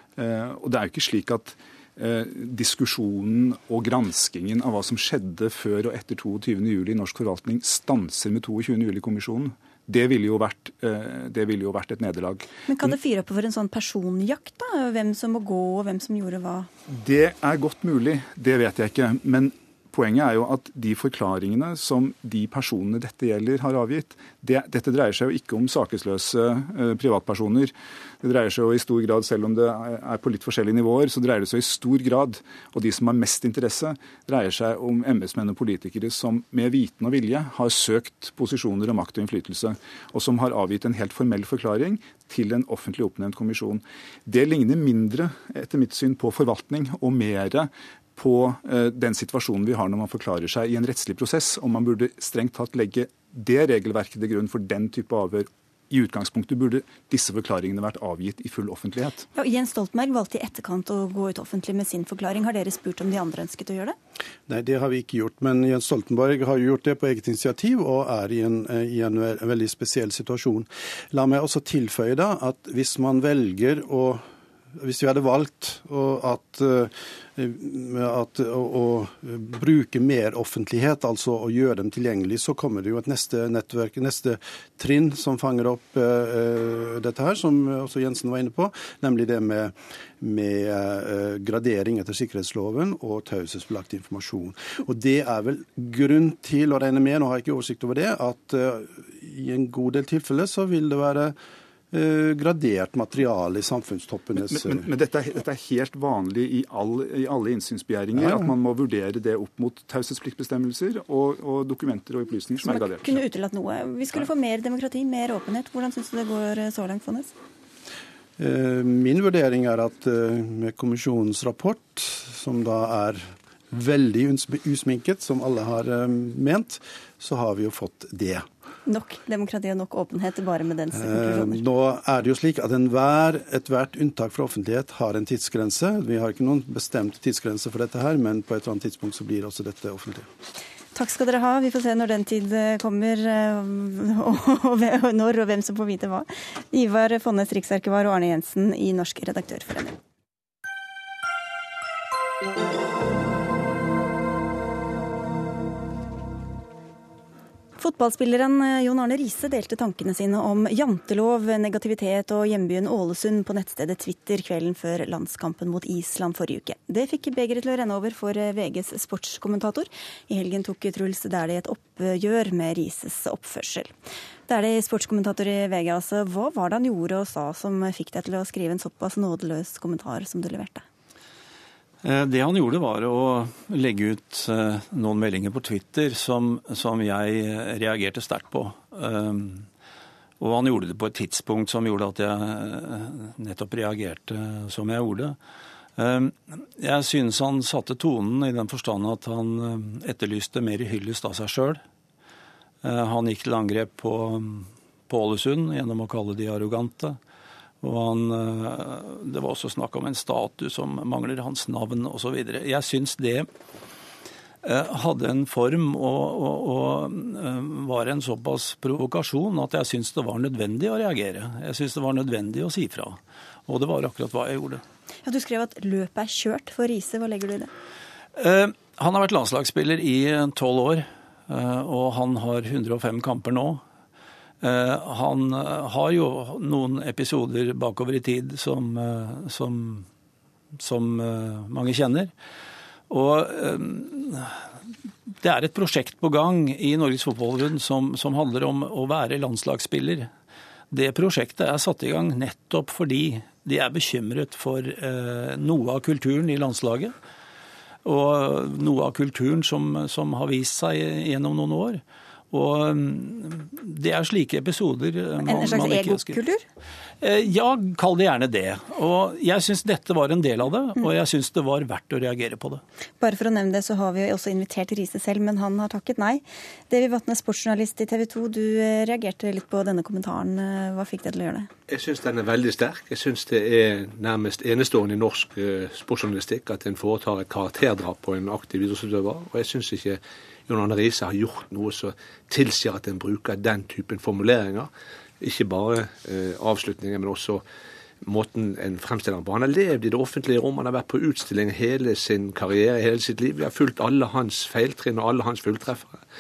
Eh, og det er jo ikke slik at eh, diskusjonen og granskingen av hva som skjedde før og etter 22.07. i norsk forvaltning stanser med 22.07-kommisjonen. Det ville, vært, eh, det ville jo vært, et nederlag. Men Kan det fyre opp for en sånn personjakt, da? Hvem som må gå, og hvem som gjorde hva? Det er godt mulig, det vet jeg ikke. Men Poenget er jo at de forklaringene som de personene dette gjelder, har avgitt det, Dette dreier seg jo ikke om sakesløse eh, privatpersoner. Det dreier seg jo i stor grad, selv om det er på litt forskjellige nivåer, så dreier det seg i stor grad, og de som har mest interesse, dreier seg om embetsmenn og politikere som med viten og vilje har søkt posisjoner og makt og innflytelse, og som har avgitt en helt formell forklaring til en offentlig oppnevnt kommisjon. Det ligner mindre, etter mitt syn, på forvaltning og mer på eh, den situasjonen vi har når man forklarer seg i en rettslig prosess, om man burde strengt tatt legge det regelverket til grunn for den type avhør. I utgangspunktet burde disse forklaringene vært avgitt i full offentlighet. Ja, Jens Stoltenberg valgte i etterkant å gå ut offentlig med sin forklaring. Har dere spurt om de andre ønsket å gjøre det? Nei, det har vi ikke gjort. Men Jens Stoltenberg har gjort det på eget initiativ og er i en, eh, i en veldig spesiell situasjon. La meg også tilføye da at hvis man velger å hvis vi hadde valgt at, eh, at å, å, bruke mer offentlighet, altså å gjøre dem tilgjengelig, så kommer det jo et neste nettverk, neste trinn som fanger opp uh, dette her, som også Jensen var inne på, nemlig det med, med uh, gradering etter sikkerhetsloven og taushetsbelagt informasjon. Og Det er vel grunn til å regne med, nå har jeg ikke oversikt over det, at i en god del tilfeller så vil det være Eh, gradert materiale i samfunnstoppenes Men, men, men dette, er, dette, er, helt vanlig i, all, i alle innsynsbegjæringer, ja, ja. at man må vurdere det opp mot taushetspliktbestemmelser og, og, dokumenter og opplysninger som er gradert. Kunne utelatt noe. Vi skulle få mer demokrati, mer åpenhet. Hvordan syns du det går så langt, Fonnes? Min vurdering er at med kommisjonens rapport, som da er veldig usminket, som alle har ment, så har vi jo fått det. Nok demokrati og nok åpenhet bare med dens konklusjoner? Nå er det jo slik at enhver, ethvert unntak fra offentlighet har en tidsgrense. Vi har ikke noen bestemt tidsgrense for dette her, men på et eller annet tidspunkt så blir også dette offentlig. Takk skal dere ha. Vi får se når den tid kommer, og når og hvem som får vite hva. Ivar Fonnes, riksarkivar, og Arne Jensen i Norsk redaktørforening. Fotballspilleren eh, Jon Arne Riise delte tankene sine om jantelov, negativitet og hjembyen Ålesund på nettstedet Twitter kvelden før landskampen mot Island forrige uke. Det fikk begeret til å renne over for eh, VGs sportskommentator. I helgen tok Truls Dæhlie et oppgjør med Rises oppførsel. Dæhlie, sportskommentator i VG, altså. Hva var det han gjorde og sa som fikk deg til å skrive en såpass nådeløs kommentar som du leverte? Eh, det han gjorde, var å legge ut eh, noen meldinger på Twitter som, som jeg reagerte sterkt på. Eh, og han gjorde det på et tidspunkt som gjorde at jeg nettopp reagerte som jeg gjorde. Jeg synes han satte tonen i den forstand at han etterlyste mer hyllest av seg sjøl. Han gikk til angrep på, på Ålesund gjennom å kalle de arrogante. Og han, eh, det var også snakk om en statue som mangler hans navn osv. Jeg syns det eh, hadde en form og, og, og, eh, var en såpass provokasjon at jeg syns det var nødvendig å reagere. Jeg syns det var nødvendig å si fra. Og det var akkurat hva jeg gjorde. Ja, Du skrev at løpet er kjørt for Riise. Hva legger du i det? Han har vært landslagsspiller i tolv år, og han har 105 kamper nå. Eh, han eh, har jo noen episoder bakover i tid som, eh, som, som mange kjenner. Og det er et prosjekt på gang i Norges Fotballforbund som, som handler om å være landslagsspiller. Det prosjektet er satt i gang nettopp fordi de er bekymret for noe av kulturen i landslaget. Og noe av kulturen som, som har vist seg gjennom noen år. Og mm, det er slike episoder eh, man, En slags egokultur? Eh, ja, kall det gjerne det. Og jeg syns dette var en del av det, og jeg syns det var verdt å reagere på det. Bare for å nevne det, så har vi jo også invitert Riise selv, men han har takket nei. Devi Vatne, sportsjournalist i TV 2, du eh, reagerte litt på denne kommentaren. Hva fikk deg til å gjøre det? Jeg syns den er veldig sterk. Jeg syns det er nærmest enestående i norsk sportsjournalistikk at en foretar et karakterdrap på en aktiv idrettsutøver. Og jeg syns ikke John Arne Riise har gjort noe som tilsier at en bruker den typen formuleringer. Ikke bare eh, avslutninger, men også måten en fremstiller ham på. Han har levd i det offentlige rom, han har vært på utstilling hele sin karriere, hele sitt liv. Vi har fulgt alle hans feiltrinn og alle hans fulltreffere.